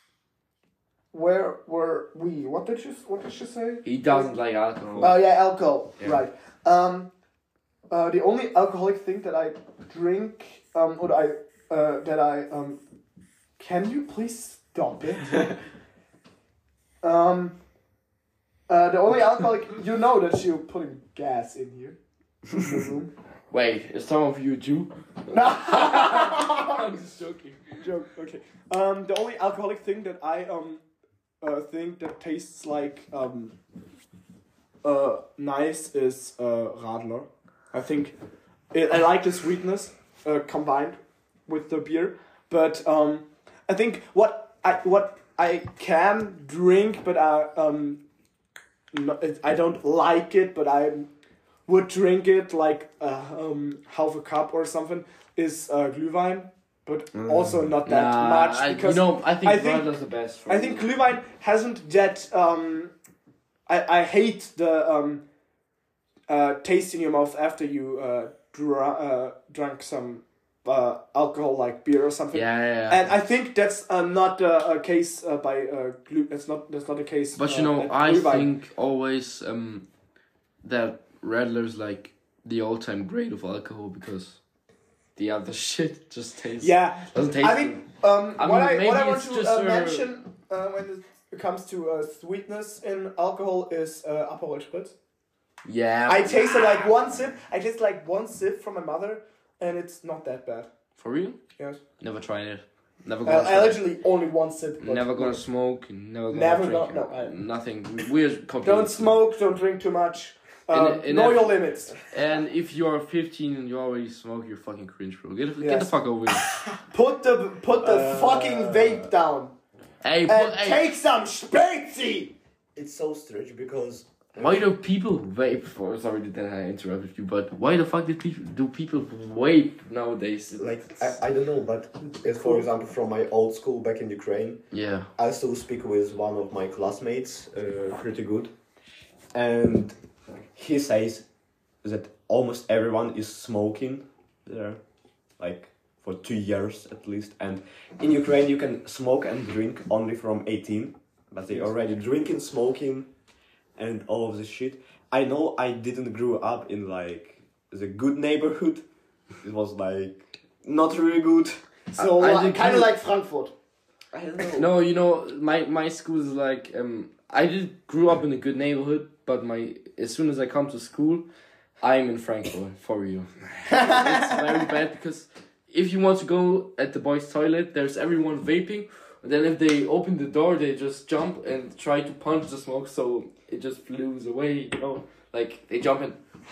where were we? What did you what did you say? He doesn't like alcohol. Oh yeah, alcohol. Yeah. Right. Um, uh, the only alcoholic thing that I drink, um, or I, uh, that I, um, can you please stop it? um, uh, the only alcoholic you know that you're putting gas in here. in the room. Wait, is some of you Jew? No. I'm just joking. Joke. Okay. Um, the only alcoholic thing that I um, uh, think that tastes like um, uh, nice is uh, Radler. I think it, I like the sweetness uh, combined with the beer, but um, I think what I what I can drink, but I um, no, it- I don't like it, but I would drink it like uh, um, half a cup or something. Is uh, Glühwein, but also not that nah, I, much you because know, I think I think- Radler's the best. for I me. think Glühwein hasn't that. Um, I, I hate the um, uh, taste in your mouth after you uh, dra- uh, drank some uh, alcohol like beer or something. Yeah, yeah, yeah. And I think that's uh, not the uh, case uh, by uh, glue. That's not that's not the case. But uh, you know, at I Glühwein. think always um, that Radler's like the all time grade of alcohol because the other shit just tastes. Yeah, Doesn't taste I think um, I what mean, I what maybe I want it's to just uh, a- mention uh, when it comes to uh, sweetness in alcohol is uh, Aperol Spritz. Yeah. I tasted like one sip. I tasted like one sip from my mother, and it's not that bad. for real? Yes. Never tried it. Never Uh, I, gonna. I smoke. literally only one sip. but- Never gonna smoke. Never gonna Never drink. gonna- no, I- nothing. We're completely. Don't smoke. Don't drink too much. Uh, In a- in know a- your limits. And if you're 15 and you already smoke, you're fucking cringe, bro. Get, get the Yes. fuck over it. Put the put the fucking vape down hey, and but, Uh, hey, take some Spezi. It's so strange because why do people vape? For sorry that I interrupted you, but why the fuck did people do people vape nowadays? like I, I don't know, but uh, for example, from my old school back in Ukraine, yeah. I still speak with one of my classmates, uh, pretty good, and he says that almost everyone is smoking there, like for two years at least. And in Ukraine, you can smoke and drink only from 18, but they already drinking, smoking, and all of this shit. I know I didn't grow up in like the good neighborhood. It was like not really good. So I- I like, think kind of you- like Frankfurt. I don't know. No, you know, my my school is like um I did grew up in a good neighborhood, but my as soon as I come to school, I'm in Frankfurt for real. it's very bad because if you want to go at the boys' toilet, there's everyone vaping. And then if they open the door, they just jump and try to punch the smoke, so it just flews away. You know, like they jump and